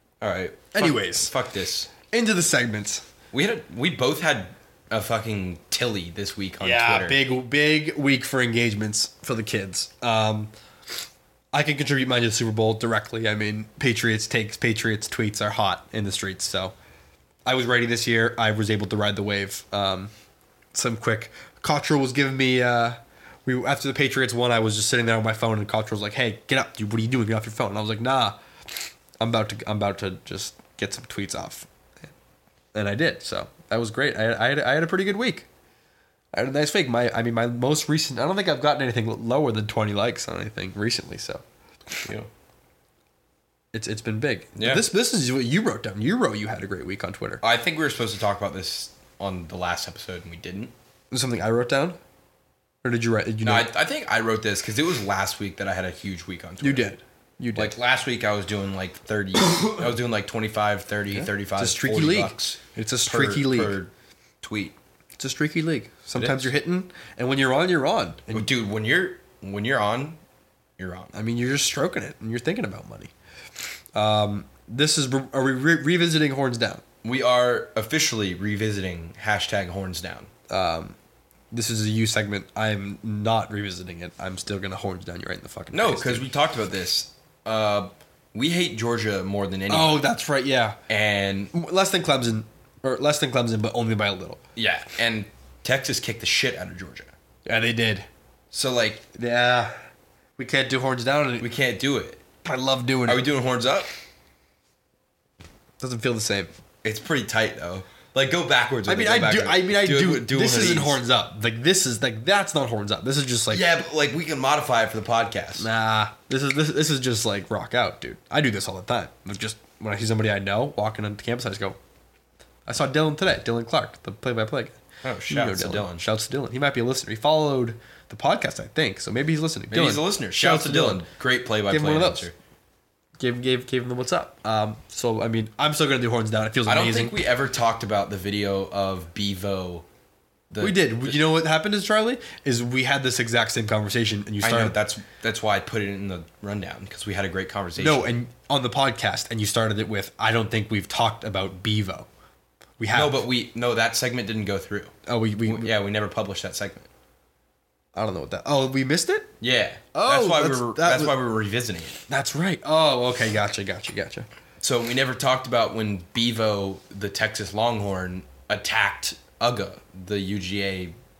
All right. Fuck- Anyways. fuck this. Into the segments. We had a, we both had a fucking Tilly this week on Twitter. big big week for engagements for the kids. Um, I can contribute mine to the Super Bowl directly. I mean, Patriots takes, Patriots tweets are hot in the streets. So I was ready this year. I was able to ride the wave. Um, some quick. Cottrell was giving me. Uh, we after the Patriots won, I was just sitting there on my phone, and Cottrell was like, "Hey, get up! Dude, what are you doing? Get off your phone!" And I was like, "Nah, I'm about to. I'm about to just get some tweets off." And I did. So that was great. I, I, had, I had a pretty good week. I had a nice week. My, I mean, my most recent. I don't think I've gotten anything lower than twenty likes on anything recently. So, you know, it's it's been big. But Yeah. This this is what you wrote down. You wrote you had a great week on Twitter. I think we were supposed to talk about this on the last episode and we didn't. This is something I wrote down, or did you write? Did you No, know? I, I think I wrote this because it was last week that I had a huge week on Twitter. you did. You did. Like last week, I was doing like 30. I was doing like 25, 30, 35. it's a streaky 40 league. bucks It's a per- streaky league. per tweet. It's a streaky league. Sometimes is. you're hitting, and when you're on, you're on. And But dude, when you're when you're on, you're on. I mean, you're just stroking it, and you're thinking about money. Um, this is are we re- revisiting horns down? We are officially revisiting hashtag horns down. This is a you segment. I'm not revisiting it. I'm still gonna horns down you right in the fucking No, face, because dude. we talked about this. Uh, we hate Georgia more than anyone. oh, that's right. Yeah, And less than Clemson, or less than Clemson, but only by a little. yeah, and Texas kicked the shit out of Georgia. Yeah, they did. So like Yeah, we can't do horns down. we We, can't do it. I love doing Are it. we doing horns up? Doesn't feel the same. It's pretty tight though. Like go backwards. I with mean, it, go I do. backwards. I mean, I do. it- one this of isn't these. horns up. Like this is like that's not horns up. This is just like Yeah, but like we can modify it for the podcast. Nah, this is this, this is just like rock out, dude. I do this all the time. Like just when I see somebody I know walking onto campus, I just go. I saw Dylan today. Dylan Clark, the play-by-play. guy. Oh, shouts to Dylan. Shouts to Dylan. He might be a listener. He followed the podcast, I think, so maybe he's listening. Maybe Dylan, he's a listener. Shouts to Dylan. Great play by Give him play one of those. announcer. Gave gave gave him the what's up. Um, so I mean, I'm still gonna do horns down. It feels I don't amazing. think we ever talked about the video of Bevo. The, we, did. you know what happened is Charlie is we had this exact same conversation, and you I started know that's that's why I put it in the rundown because we had a great conversation. No, and on the podcast, and you started it with, I don't think we've talked about Bevo. We no, have. but we no that segment didn't go through. oh, we, we, Yeah, we never published that segment. I don't know what that. Oh, we missed it. Yeah. Oh, that's why that's- we were that that's was- why we were revisiting it. That's right. Oh, okay, gotcha, gotcha, gotcha. So we never talked about when Bevo, the Texas Longhorn, attacked Uga, the UGA